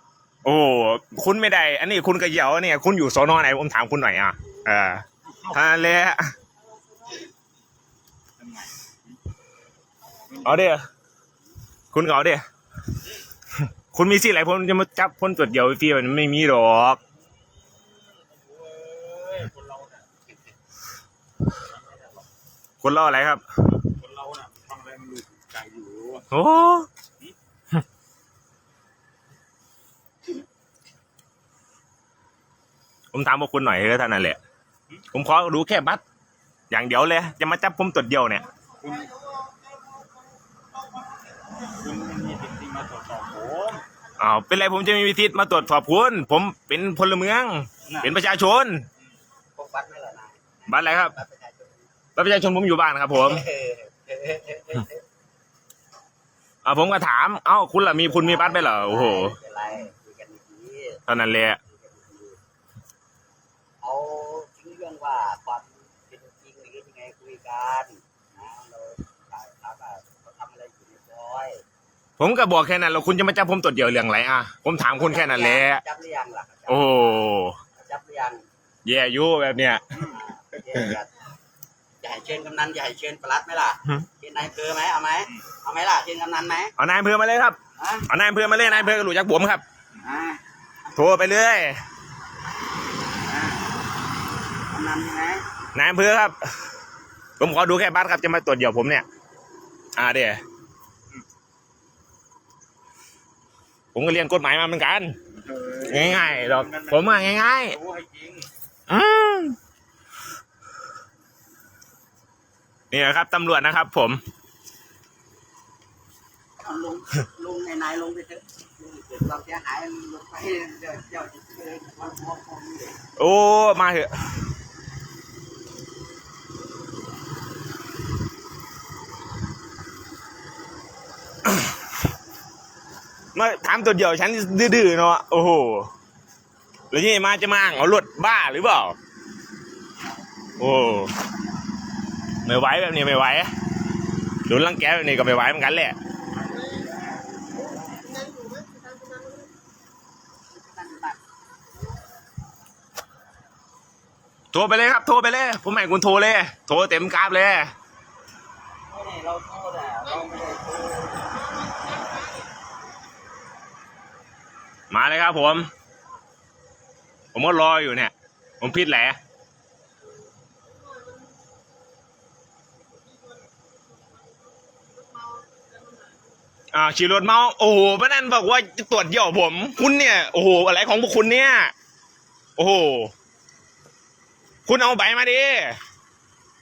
โอ้คุณไม่ได้ อันนี้คุณกระเหยาเนี่ย คุณอยู่สอนอไหนผมถามคุณหน่อยอะเออท่านเลยเอาเดี๋ยวคุณก็เอาเดี๋ยวคุณมีสิทธิ์อะไรผมจะมาจับคนตรวจเหยาฟรีๆมันไม่มีหรอกคนเล่าอะไรครับ คนเราน่ะทำอะไรมันดูใจอยู่ โอ้ ผมถามพวกคุณหน่อยเถอะท่านนั่นแหละ ผมขอรู้แค่บัตรอย่างเดียวเลย จะมาจับผมตรวจเดียวเนี่ย คุณคุณมันมีสิทธิ์มาตรวจสอบผมอ้าวเป็นไรผมจะมีวิธีมาตรวจสอบคุณ ผมเป็นพลเมือง เป็นประชาชน พกบัตรไหม่ล่ะนายบัตรอะไรครับบัตรประชาชนบัตรประชาชนผมอยู่บ้านครับ ผมเออเออเออเออเอออ่าผมก็ถาม เอ้าคุณล่ะมีคุณมีบัตรไหมเหรอโอ้โหไม่เป็นไรคุยกันดีๆ เท่านั้นแหละ เอาถึงเรื่องว่าความเป็นจริงหรือยังไงคุยกันนะเราถ่ายภาพว่าเขาทำอะไรอยู่ในซอย ผมก็บอกแค่นั้นแล้วคุณจะมาจับผมตรวจเดียวเรื่องอะไรอะผมถามคุณแค่นั้นแหละจับหรือยังล่ะโอ้โหจับหรือยังแย่อยู่แบบเนี้ยอ่าอย่าอย่าให้เชิญกำนันอย่าให้เชิญปลัดไหมล่ะหืมเชิญนายอำเภอไหมเอาไหมเอาไหมล่ะเชิญกำนันไหมเอานายอำเภอมาเลยครับอะเอานายอำเภอมาเลยนายอำเภอก็รู้จักผมครับอะโทรไปเลยอะกำนันใช่ไหมนายอำเภอครับ ผมขอดูแค่บัตรครับจะมาตรวจเดี่ยวผมเนี่ย อ่าเดี๋ยว ผมก็เรียนกฎหมายมาเหมือนกันเออง่ายๆหรอกผมอะง่ายรู้ให้จริงๆอืมนี่นะครับตำรวจนะครับ ผม เอาลงลงในนายลงไปเถอะลงเกิดความเสียหายลงไปเดี๋ยวเดี๋ยวจะเจอความหัวคมเลยโอ้มาเถอะ มาถามตัวเดียวฉันดื้อๆเนาะโอ้โหแล้วนี่มาจะมาอ้างเอารถบ้าหรือเปล่า โอ้ไม่ไหวแบบนี้ไม่ไหวโดนรังแกแบบนี้ก็ไม่ไหวเหมือนกันแหละโทรไปเลยครับโทรไปเลย ผมให้คุณโทรเลย โทรเต็มกราฟเลยเราโทราไม่ได้โทษ มาเลยครับผม ผมก็รออยู่เนี่ย ผมพิดแหละอ่าขี่รถเมาโอ้โหป้านันบอกว่าจะตรวจเยี่ยวผม คุณเนี่ย โอ้โห อะไรของพวกคุณเนี่ย โอ้โห คุณเอาใบมาดิ